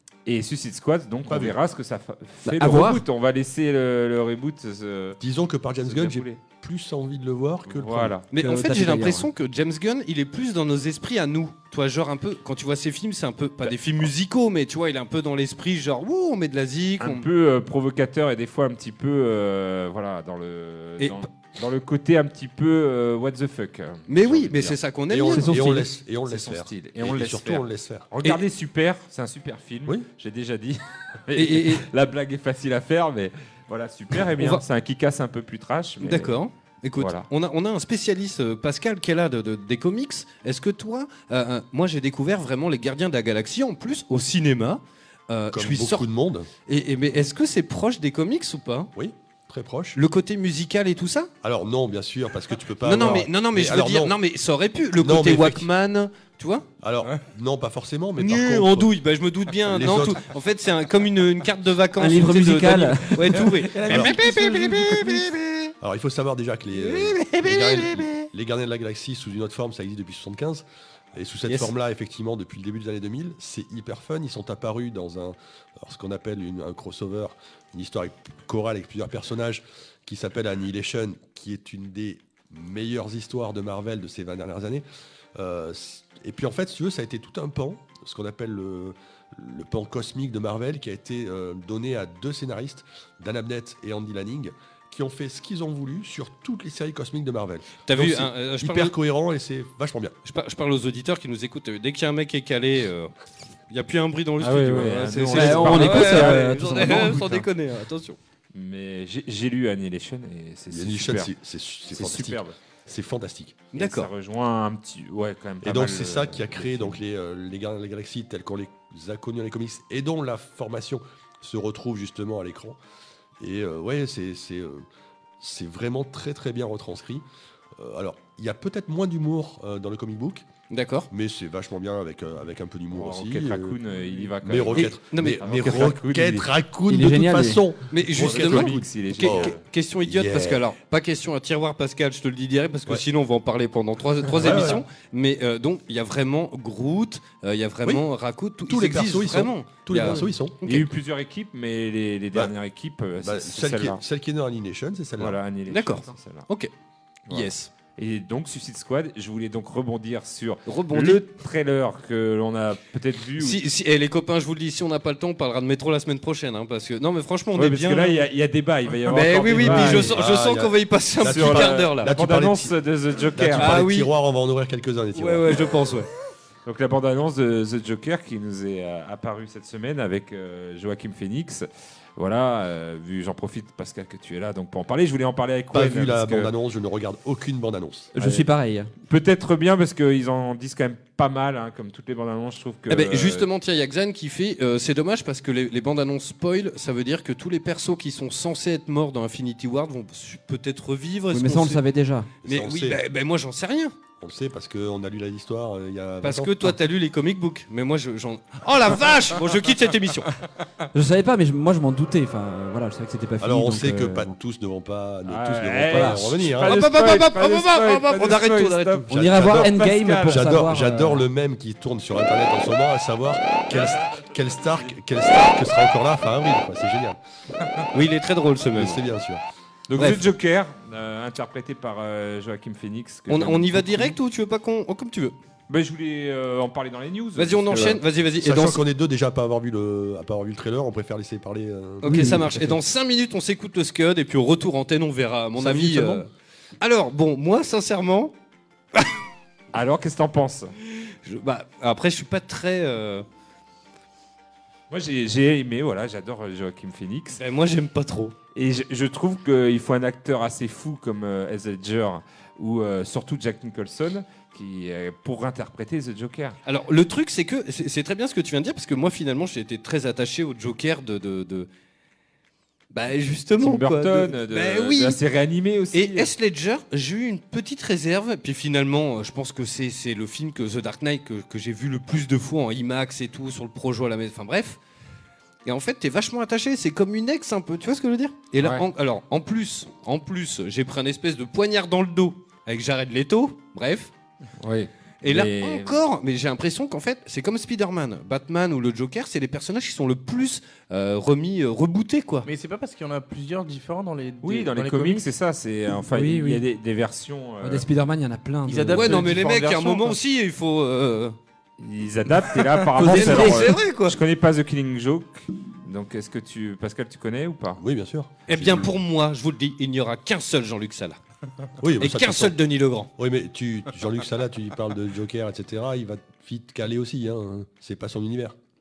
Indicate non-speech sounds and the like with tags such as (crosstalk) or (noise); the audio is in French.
Et Suicide Squad, donc on vu. verra ce que ça fa- fait à le voir. reboot. On va laisser le, le reboot. euh, se- Disons que par James se Gunn, j'ai dérouler. plus envie de le voir que le Voilà. Mais Que en fait, David j'ai Ayer, l'impression que James Gunn, il est plus dans nos esprits à nous. Toi, genre un peu, quand tu vois ses films, c'est un peu pas des films musicaux, mais tu vois, il est un peu dans l'esprit, genre, Wouh, on met de la zik. un on- peu euh, provocateur et des fois un petit peu euh, voilà dans le Et- dans, dans le côté un petit peu euh, what the fuck. euh, Mais j'ai oui, envie de mais dire. c'est ça qu'on premier. aime. Et bien. on laisse, et on laisse, et on C'est laisse son faire. style et on laisse surtout, faire. on laisse faire. Regardez super, c'est un super film. Oui. J'ai déjà dit. (laughs) Et- et- (laughs) et- La blague est facile à faire, mais voilà super et bien. va- C'est un qui casse un peu plus trash. mais- D'accord. Écoute, Voilà. on, a, on a un spécialiste, euh, Pascal, qui est là de, de- des comics. Est-ce que toi, euh, euh, moi j'ai découvert vraiment les Gardiens de la Galaxie en plus au cinéma. Euh, Comme je suis beaucoup sorti. de monde, Et, et- mais est-ce que c'est proche des comics ou pas très proche. Le côté musical et tout ça Alors non, bien sûr, parce que tu peux pas. Non, non, avoir- mais non, non, mais je veux alors, dire, non. non. mais ça aurait pu. Le Non, côté mais Walkman, tu vois Alors non, pas forcément, mais par Nul, contre, en douille, bah, je me doute bien. Les Non, autres- tout- en fait, c'est un- comme une, une carte de vacances. Un livre tu sais, de- musical. d'anime. Ouais, tout. oui. Alors- (laughs) Alors il faut savoir déjà que les, euh, les, gardiens, les Gardiens de la Galaxie sous une autre forme, ça existe depuis 75. Et sous cette Yes. forme-là, effectivement, depuis le début des années 2000, c'est hyper fun. Ils sont apparus dans un, alors, ce qu'on appelle une- un crossover, une histoire avec- chorale avec plusieurs personnages, qui s'appelle Annihilation, qui est une des meilleures histoires de Marvel de ces 20 dernières années. Euh, c- et puis en fait, si tu veux, ça a été tout un pan, ce qu'on appelle le, le pan cosmique de Marvel, qui a été euh, donné à deux scénaristes, Dan Abnett et Andy Lanning, qui ont fait ce qu'ils ont voulu sur toutes les séries cosmiques de Marvel. T'as Donc, vu, c'est hein, euh, je hyper parle- cohérent et c'est vachement bien. Je, par- je parle aux auditeurs qui nous écoutent. euh, Dès qu'il y a un mec qui est calé, euh, il n'y a plus un bruit dans le Ah studio. ouais, ouais, hein, ouais, c'est- nous, c'est- on est- c'est- on ouais, écoute, ouais, euh, ouais, tout sans- simplement. Sans déconner, hein, attention. Mais j'ai- j'ai lu Annihilation et c'est c'est Annihilation, super. c'est- c'est c'est C'est fantastique. superbe. C'est fantastique. Et Ça D'accord. rejoint un petit ouais quand même. pas Et donc mal, c'est euh, ça qui a créé donc les, euh, les Gardiens de la Galaxie tels qu'on les a connus dans les comics et dont la formation se retrouve justement à l'écran. Et euh, ouais, c'est c'est euh, c'est vraiment très très bien retranscrit. Euh, alors, il y a peut-être moins d'humour euh, dans le comic book, D'accord. mais c'est vachement bien avec, euh, avec un peu d'humour Bon, aussi. Rocket euh, Raccoon, euh, il y va quand mais même. Rocket, Et- non, mais- mais, mais Rocket Raccoon, il est- Rocket Raccoon, il est de génial, toute mais- façon. Mais justement, Comics, il est que- génial. que- question idiote, Yeah. parce que alors, pas question à tiroir, Pascal, je te le dis direct, parce que sinon on va en parler pendant trois, trois Ouais, ouais. émissions. Mais euh, donc, il y a vraiment Groot, euh, il y a vraiment Raccoon, tout- Tous ils les existent persos, ils sont- vraiment. Tous les Il y a- persos, ils sont. Il y a eu plusieurs équipes, mais les, les Bah, dernières équipes, euh, Bah, c'est c'est celle, qui celle-là. est, celle qui est dans Annihilation, c'est celle-là. Voilà, Annihilation, D'accord. c'est celle-là. Ok. Voilà. Yes. Et donc, Suicide Squad, je voulais donc rebondir sur Rebondis. le trailer que l'on a peut-être vu. ou- Si, si- eh, les copains, je vous le dis, si on n'a pas le temps, on parlera de métro la semaine prochaine. hein, parce que, non, mais franchement, on Ouais, est parce bien. que là, il y a- il y, a débat. Il va y avoir. Mais encore oui, oui, débat. puis je Et- sens, Ah, je sens y a- qu'on va y passer un Là, petit tu parles- quart d'heure là. Là, La tu parlais de- bande-annonce de The Là, tu Joker. Ah parlais de oui. tiroirs, on va en ouvrir quelques-uns des tiroirs. Ouais, ouais, je pense, ouais. Donc la bande-annonce de The Joker qui nous est euh, apparue cette semaine avec euh, Joachim Phoenix. Voilà, euh, vu j'en profite Pascal que tu es là donc pour en parler, je voulais en parler avec Pas Wen, vu la parce que- bande-annonce, je ne regarde aucune bande-annonce. Je suis pareil. Peut-être bien parce qu'ils en disent quand même pas mal, hein, comme toutes les bandes annonces. Je trouve que Eh ben, euh, justement, tiens, il y a Xan qui fait euh, c'est dommage parce que les, les bandes annonces spoil, ça veut dire que tous les persos qui sont censés être morts dans Infinity Ward vont su- peut-être revivre. Est-ce Oui, mais qu'on ça, on le sait- savait déjà. Mais Ça, on oui, sait. ben- ben moi j'en sais rien. On le sait parce qu'on a lu la- l'histoire euh, il y a. Parce 20 ans. que toi t'as lu les comic books. Mais moi je- j'en. oh la vache Bon, je quitte cette émission. Je savais pas, mais je- moi, je m'en doutais. Enfin, euh, voilà, je savais que c'était pas fini. Alors on donc, sait que euh, pas bon. tous ne vont pas, ne Ah, tous ne vont eh, pas je- en revenir. pas hein. de Hop, hop, hop, spoil, hop, pas hop, de hop, spoil, hop, pas hop, de on arrête spoil, tout, on arrête stop. On ira voir J'adore- Endgame pour J'adore, savoir. j'adore euh, le même qui tourne sur internet en ce moment, à savoir quel, quel Stark, quel Stark sera encore là fin avril. quoi, C'est génial. Oui, il est très drôle ce Mais même. C'est bien sûr. donc Bref. The Joker euh, interprété par euh, Joachim Phoenix. que On, j'aime on y va beaucoup. direct ou tu veux pas qu'on. oh, comme tu veux. Ben, je voulais euh, en parler dans les news. Vas-y, on parce que- euh, enchaîne. Vas-y, vas-y. Et Sachant dans... qu'on est deux déjà à pas avoir vu le, à pas avoir vu le trailer, on préfère laisser parler. euh, Ok, ça marche. Et dans 5 minutes, on s'écoute le Scud et puis au retour antenne, on verra. À mon Cinq avis. minutes seulement euh, Alors, bon, moi sincèrement. Alors qu'est-ce que t'en penses Je- bah, après, je suis pas très. euh, Moi j'ai j'ai aimé, voilà, j'adore euh, Joachim Phoenix. eh, Moi, Ben, j'aime pas trop. Et je, je trouve qu'il faut un acteur assez fou comme euh, Heath Ledger ou euh, surtout Jack Nicholson qui, euh, pour interpréter The Joker. Alors, le truc, c'est que c'est c'est très bien ce que tu viens de dire, parce que moi, finalement, j'ai été très attaché au Joker de. de, de- Bah, justement. Tim quoi, Burton, de- de, Bah de oui. la série animée aussi. Et S. Ledger, j'ai eu une petite réserve. Puis finalement, euh, je pense que c'est c'est le film que The Dark Knight que, que j'ai vu le plus de fois en IMAX et tout, sur le projo à la maison. Enfin bref. Et en fait, t'es vachement attaché. C'est comme une ex un peu. Tu vois ce que je veux dire Et là, Ouais. en- alors, en plus, en plus, j'ai pris un espèce de poignard dans le dos avec Jared Leto. Bref. Oui. Et là Mais- encore, mais j'ai l'impression qu'en fait, c'est comme Spider-Man, Batman ou le Joker, c'est les personnages qui sont le plus euh, remis, euh, rebootés, quoi. Mais c'est pas parce qu'il y en a plusieurs différents dans les, Oui, des- dans, les, comics, c'est ça. C'est euh, enfin, Oui, il y oui. a des, des versions. euh, Des Spider-Man, il y en a plein. Ils de- adaptent Ouais, non, euh, mais les différentes mecs, à un versions, moment quoi. aussi, il faut. euh, ils adaptent. Et là, Ah, apparemment, Mais c'est non, leur- c'est vrai, quoi. Je connais pas The Killing Joke. Donc, est-ce que tu, Pascal, tu connais ou pas Oui, bien sûr. Eh bien, pour moi, je vous le dis, il n'y aura qu'un seul Jean-Luc Salah Oui, et ça, qu'un t'entends. seul Denis Legrand. Oui, mais tu, tu- Jean-Luc Salah, tu lui parles de Joker, etc. Il va vite caler aussi. Hein. C'est pas son univers.